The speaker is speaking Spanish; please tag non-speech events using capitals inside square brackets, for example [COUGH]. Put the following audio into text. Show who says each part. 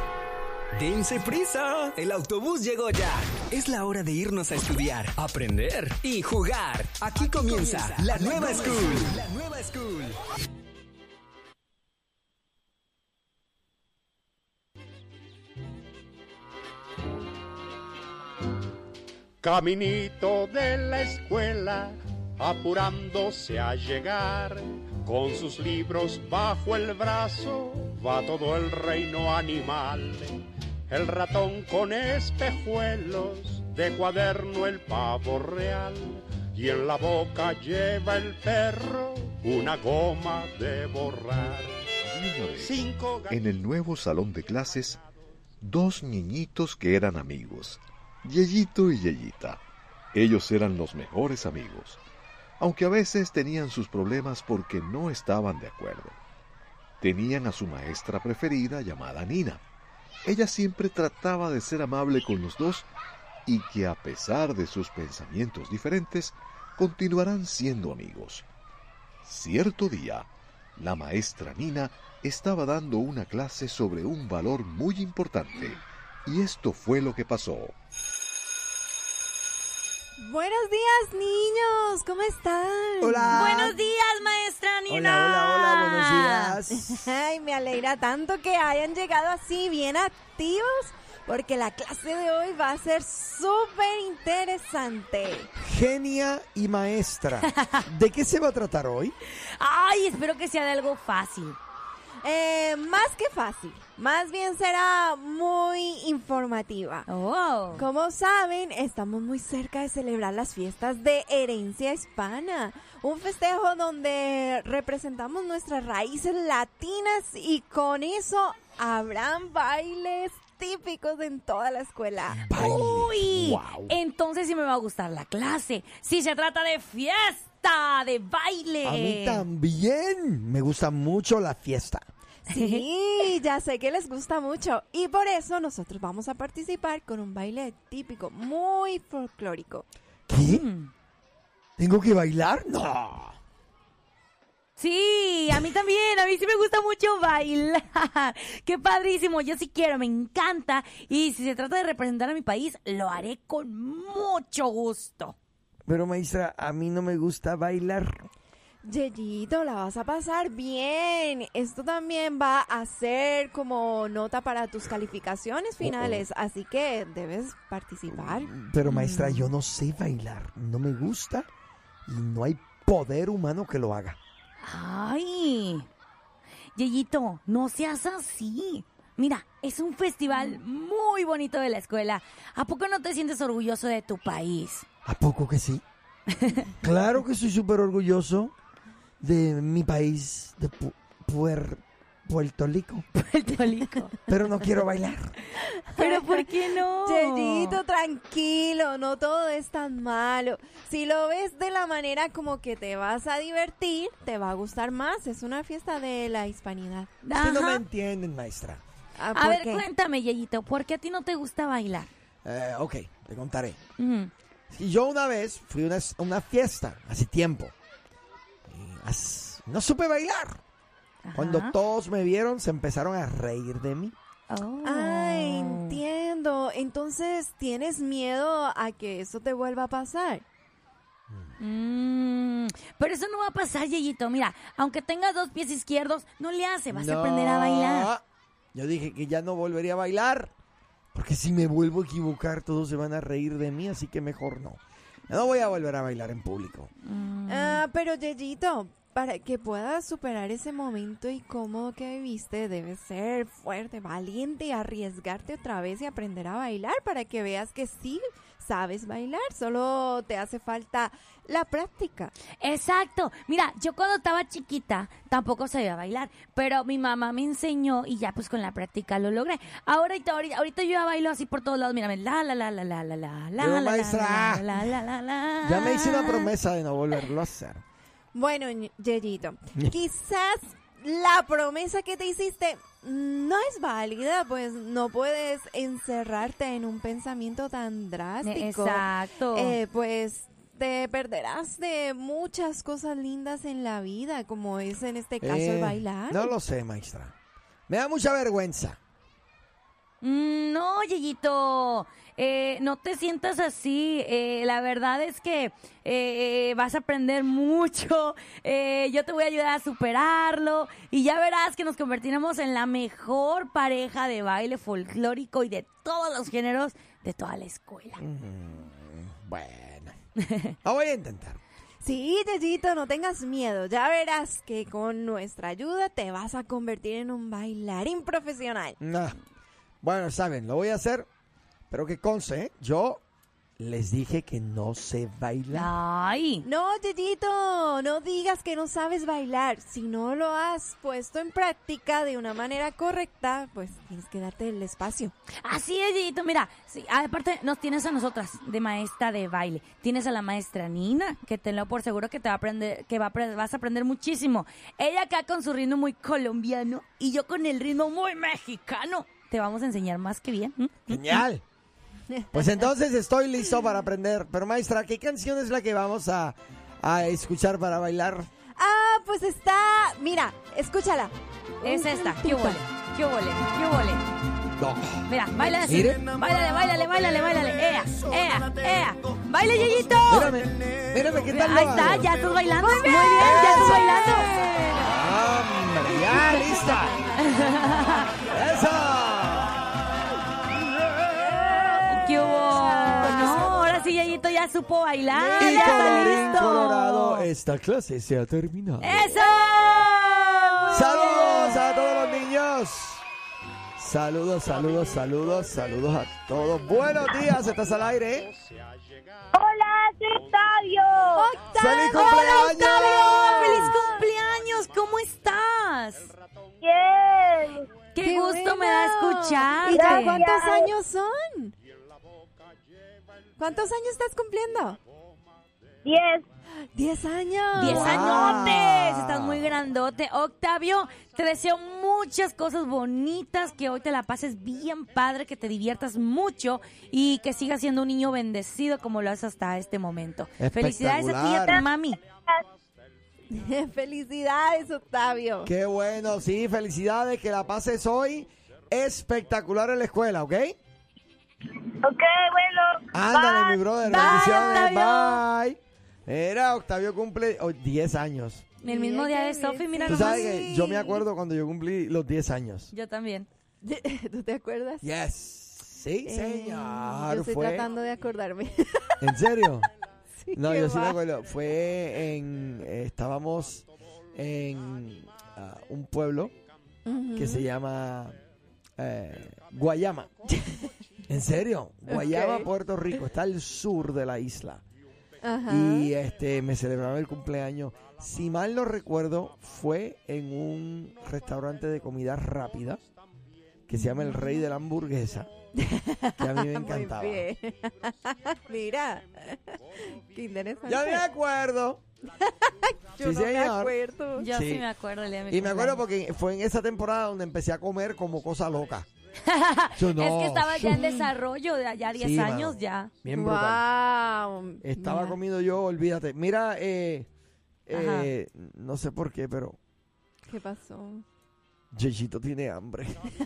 Speaker 1: Dense prisa, el autobús llegó ya. Es la hora de irnos a estudiar, aprender y jugar. Aquí, comienza, la, nueva school. La nueva school.
Speaker 2: Caminito de la escuela, apurándose a llegar, con sus libros bajo el brazo, va todo el reino animal. El ratón con espejuelos, de cuaderno el pavo real, y en la boca lleva el perro una goma de borrar. Cinco ga-
Speaker 3: En el nuevo salón de clases, dos niñitos que eran amigos, Yeyito y Yeyita. Ellos eran los mejores amigos, aunque a veces tenían sus problemas porque no estaban de acuerdo. Tenían a su maestra preferida llamada Nina. Ella siempre trataba de ser amable con los dos y que a pesar de sus pensamientos diferentes, continuarán siendo amigos. Cierto día, la maestra Nina estaba dando una clase sobre un valor muy importante, y esto fue lo que pasó.
Speaker 4: Buenos días, niños. ¿Cómo están?
Speaker 5: Hola.
Speaker 6: Buenos días, maestra Nina.
Speaker 5: Hola, hola, hola, buenos
Speaker 4: [LAUGHS]
Speaker 5: días.
Speaker 4: Ay, me alegra tanto que hayan llegado así bien activos, porque la clase de hoy va a ser súper interesante.
Speaker 5: Genia y maestra. ¿De qué se va a tratar hoy?
Speaker 6: Ay, espero que sea de algo fácil.
Speaker 4: Eh, más que fácil, más bien será muy informativa.
Speaker 6: Oh.
Speaker 4: Como saben, estamos muy cerca de celebrar las fiestas de herencia hispana, un festejo donde representamos nuestras raíces latinas y con eso habrán bailes típicos en toda la escuela.
Speaker 6: Uy.
Speaker 5: Wow.
Speaker 6: Entonces sí me va a gustar la clase. Si se trata de fiesta, de baile.
Speaker 5: A mí también me gusta mucho la fiesta.
Speaker 4: Sí, ya sé que les gusta mucho y por eso nosotros vamos a participar con un baile típico muy folclórico.
Speaker 5: ¿Qué? ¿Tengo que bailar? No.
Speaker 6: Sí, a mí también. A mí sí me gusta mucho bailar. Qué padrísimo. Yo sí quiero, me encanta. Y si se trata de representar a mi país, lo haré con mucho gusto.
Speaker 5: Pero maestra, a mí no me gusta bailar.
Speaker 4: Yeyito, la vas a pasar bien. Esto también va a ser como nota para tus calificaciones finales, así que debes participar.
Speaker 5: Pero maestra, yo no sé bailar. No me gusta y no hay poder humano que lo haga.
Speaker 6: Ay, Yeyito, no seas así. Mira, es un festival muy bonito de la escuela. ¿A poco no te sientes orgulloso de tu país?
Speaker 5: ¿A poco que sí? claro que soy súper orgulloso de mi país, de Pu- Puer- Puerto Rico.
Speaker 6: Puerto Rico.
Speaker 5: Pero no quiero bailar.
Speaker 6: [LAUGHS] ¿Pero por qué no?
Speaker 4: Yeyito, tranquilo, no todo es tan malo. Si lo ves de la manera como que te vas a divertir, te va a gustar más. Es una fiesta de la hispanidad.
Speaker 5: Que no me
Speaker 6: Ajá.
Speaker 5: entienden, maestra.
Speaker 4: Ah,
Speaker 6: A
Speaker 4: ¿por
Speaker 6: ver,
Speaker 4: qué?
Speaker 6: cuéntame, Yeyito, ¿por qué a ti no te gusta bailar?
Speaker 5: Eh, ok, te contaré.
Speaker 6: Mm.
Speaker 5: Y yo una vez fui a una, a una fiesta, hace tiempo. Y as- no supe bailar.
Speaker 6: Ajá.
Speaker 5: Cuando todos me vieron, se empezaron a reír de mí.
Speaker 6: Oh.
Speaker 4: Ah, entiendo. Entonces, ¿tienes miedo a que eso te vuelva a pasar?
Speaker 6: Mm, Pero eso no va a pasar, Yeyito. Mira, aunque tengas dos pies izquierdos, no le hace. Vas a aprender a bailar.
Speaker 5: Yo dije que ya no volvería a bailar. Porque si me vuelvo a equivocar, todos se van a reír de mí, así que mejor no. No voy a volver a bailar en público.
Speaker 4: Ah, pero Yeyito, para que puedas superar ese momento incómodo que viviste, debes ser fuerte, valiente y arriesgarte otra vez y aprender a bailar para que veas que sí sabes bailar, solo te hace falta la práctica.
Speaker 6: Exacto. Mira, yo cuando estaba chiquita tampoco sabía bailar, pero mi mamá me enseñó y ya pues con la práctica lo logré. Ahora ahorita, ahorita yo ya bailo así por todos lados. Mírame, la la la la la la la la
Speaker 5: Yo,
Speaker 6: la, la,
Speaker 5: maestra.
Speaker 6: la, la, la, la.
Speaker 5: Ya me hice
Speaker 6: Ah.
Speaker 5: una promesa de no volverlo a hacer.
Speaker 4: Bueno, Ñ- Yeyito, quizás la promesa que te hiciste no es válida, pues no puedes encerrarte en un pensamiento tan drástico.
Speaker 6: Exacto.
Speaker 4: Eh, pues te perderás de muchas cosas lindas en la vida, como es en este caso
Speaker 5: Eh,
Speaker 4: el bailar.
Speaker 5: No lo sé, maestra. Me da mucha vergüenza.
Speaker 6: Mm, No, Yeyito, eh, no te sientas así. eh, la verdad es que eh, vas a aprender mucho. [LAUGHS] eh, yo te voy a ayudar a superarlo. Y ya verás que nos convertiremos en la mejor pareja de baile folclórico y de todos los géneros de toda la escuela.
Speaker 5: Bueno. [LAUGHS] La voy a intentar.
Speaker 4: Sí, Yeyito, no tengas miedo. Ya verás que con nuestra ayuda te vas a convertir en un bailarín profesional.
Speaker 5: Nah. Bueno, saben, lo voy a hacer. Pero que conste, ¿eh? yo les dije que no sé
Speaker 6: [LAUGHS]
Speaker 5: bailar.
Speaker 6: Ay,
Speaker 4: No, Yeyito, no digas que no sabes bailar. Si no lo has puesto en práctica de una manera correcta, pues tienes que darte el espacio.
Speaker 6: así es, Yeyito. Mira, sí, aparte nos tienes a nosotras de maestra de baile. Tienes a la maestra Nina, que tenlo por seguro que te va a aprender, que va a apre- vas a aprender muchísimo. Ella acá con su ritmo muy colombiano y yo con el ritmo muy mexicano. Te vamos a enseñar más que bien. ¿m?
Speaker 5: Genial. Pues entonces estoy listo para aprender. Pero maestra, ¿qué canción es la que vamos a, a escuchar para bailar?
Speaker 4: Ah, pues está. Mira, escúchala.
Speaker 6: Es
Speaker 4: Un
Speaker 6: esta.
Speaker 4: puntito.
Speaker 6: ¿Qué vole? ¿Qué vole? ¿Qué vole?
Speaker 5: No.
Speaker 6: Mira, baila así.
Speaker 5: Mire.
Speaker 6: Báilale, báilale, báilale, báilale. ¡Ea, ea, ea! ¡Baila, Yeyito!
Speaker 5: Mírame, mírame qué tal. lo
Speaker 6: Ahí está,
Speaker 5: hago.
Speaker 6: ya estás bailando. Muy bien, ya estás
Speaker 5: Eso.
Speaker 6: bailando.
Speaker 5: ¡Hombre, ya lista!
Speaker 6: [LAUGHS] Ah,
Speaker 5: ¡Eso!
Speaker 6: ¿Qué hubo? No, ahora sí Yayito ya supo bailar.
Speaker 5: Y
Speaker 6: ya está
Speaker 5: colorín
Speaker 6: listo.
Speaker 5: colorado, esta clase se ha terminado.
Speaker 6: ¡Eso!
Speaker 5: ¡Saludos a todos los niños! Saludos, saludos, saludos, saludos a todos. Buenos días, estás al aire. ¿eh?
Speaker 7: Hola, soy Octavio.
Speaker 5: ¡Feliz cumpleaños!
Speaker 6: ¡Hola, Octavio! ¡Feliz cumpleaños! ¿Cómo estás?
Speaker 7: Bien.
Speaker 6: ¡Qué, gusto me da
Speaker 4: bueno!
Speaker 6: escucharte!
Speaker 4: ¿Y ya
Speaker 7: Gracias.
Speaker 4: cuántos años son? ¿Cuántos años estás cumpliendo?
Speaker 7: Diez.
Speaker 4: Diez años.
Speaker 6: ¡Diez
Speaker 5: Wow.
Speaker 6: añotes! Estás muy grandote. Octavio, te deseo muchas cosas bonitas, que hoy te la pases bien padre, que te diviertas mucho y que sigas siendo un niño bendecido como lo has hasta este momento. Felicidades a ti y a
Speaker 5: Espectacular.
Speaker 6: tu mami.
Speaker 4: [LAUGHS] Felicidades, Octavio.
Speaker 5: Qué bueno, sí, felicidades, que la pases hoy espectacular en la escuela, ¿ok?
Speaker 7: Ok, bueno.
Speaker 5: Ándale, mi
Speaker 7: bye.
Speaker 5: brother,
Speaker 6: Bye,
Speaker 5: bendiciones,
Speaker 6: Octavio.
Speaker 5: bye. Era Octavio cumple oh, 10 años.
Speaker 6: El mismo
Speaker 4: Mira
Speaker 6: día
Speaker 4: qué
Speaker 6: de Sofi,
Speaker 4: bien.
Speaker 6: mira
Speaker 5: Tú
Speaker 6: nomás.
Speaker 5: sabes que yo me acuerdo cuando yo cumplí los 10 años.
Speaker 6: Yo también.
Speaker 4: [LAUGHS] ¿Tú te acuerdas?
Speaker 5: Yes. Sí,
Speaker 4: Eh,
Speaker 5: señor.
Speaker 4: Yo estoy
Speaker 5: fue...
Speaker 4: tratando de acordarme. [LAUGHS]
Speaker 5: ¿En serio?
Speaker 4: Sí,
Speaker 5: No,
Speaker 4: qué
Speaker 5: yo sí me
Speaker 4: va.
Speaker 5: acuerdo. Fue en. eh, estábamos en ah, un pueblo
Speaker 4: Ujú.
Speaker 5: que se llama eh,
Speaker 4: [LAUGHS]
Speaker 5: Guayama. ¿En serio? Guayama,
Speaker 4: Ok.
Speaker 5: Puerto Rico. Está al sur de la isla.
Speaker 4: Ajá.
Speaker 5: Y este me celebraron el cumpleaños. Si mal no recuerdo, fue en un restaurante de comida rápida que se llama El Rey de la Hamburguesa. Que a mí
Speaker 4: [LAUGHS]
Speaker 5: me
Speaker 4: Muy
Speaker 5: encantaba.
Speaker 4: bien. Mira. [LAUGHS] Qué interesante.
Speaker 5: Yo me acuerdo.
Speaker 4: Yo
Speaker 5: sí,
Speaker 4: no me
Speaker 5: señor.
Speaker 4: acuerdo.
Speaker 6: Yo sí,
Speaker 5: Sí.
Speaker 6: me acuerdo el día de mi
Speaker 5: Y me acuerdo
Speaker 6: cumpleaños.
Speaker 5: porque fue en esa temporada donde empecé a comer como cosa loca. Yo no.
Speaker 6: Es que estaba ya en desarrollo de allá 10
Speaker 5: Sí,
Speaker 6: años
Speaker 5: mano.
Speaker 6: ya.
Speaker 5: Bien brutal.
Speaker 4: Wow.
Speaker 5: Estaba
Speaker 4: Mira.
Speaker 5: comiendo yo, olvídate. Mira, eh, eh, no sé por qué, pero
Speaker 4: ¿Qué pasó?
Speaker 5: Yeyito tiene hambre.